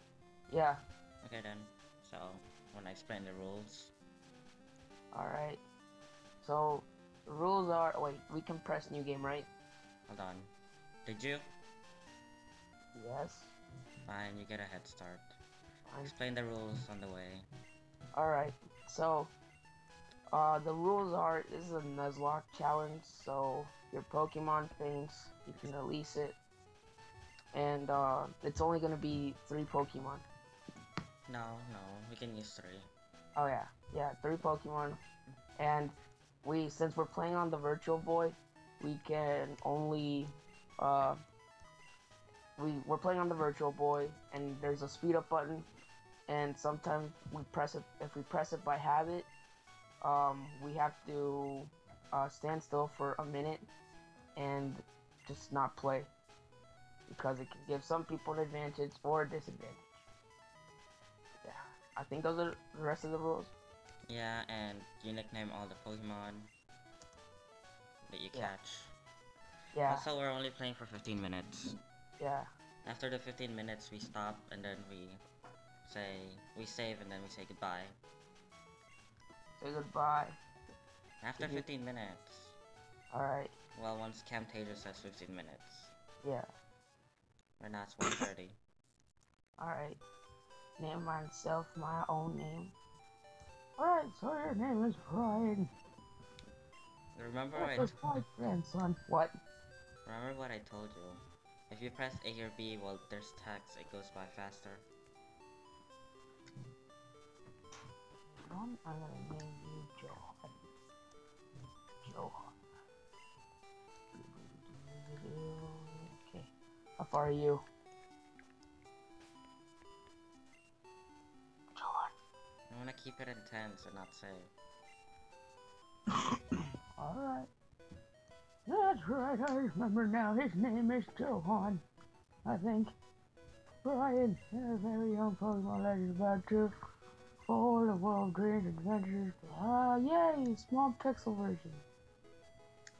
Yeah, Okay then. So, when I explain the rules. alright. So, rules are. Wait, we can press new game, right? Hold on. Did you? Yes. Fine, you get a head start. Fine. Explain the rules on the way. Alright, so. Uh, the rules are this is a Nuzlocke challenge, so your Pokemon thinks you can release it. And, uh, it's only gonna be three Pokemon. No, no, we can use three. Oh yeah, yeah, three Pokemon, and we since we're playing on the Visual Boy, we can only uh we we're playing on the Visual Boy, and there's a speed up button, and sometimes we press it if we press it by habit, um we have to uh, stand still for a minute and just not play because it can give some people an advantage or a disadvantage. Yeah, I think those are the rest of the rules. Yeah, and you nickname all the Pokemon that you Yeah. catch. Yeah, Also, we're only playing for 15 minutes. yeah, After the 15 minutes, we stop and then we say, we save and then we say goodbye. say goodbye. After Mhm. 15 minutes. Alright, Well, once Camtasia says 15 minutes. yeah, Right now it's 1.30. alright. Name myself my own name. Alright, so your name is Brian. Remember I, This is my grandson. What? remember what I told you? If you press A or B while there's text, it goes by faster. I'm gonna name How far are you? Johan. I wanna keep it intense and not save. Alright. That's right, I remember now. His name is Johan. I think. Brian, a very young Pokemon legend about to for the world great adventures. Ah, yay! Small pixel version.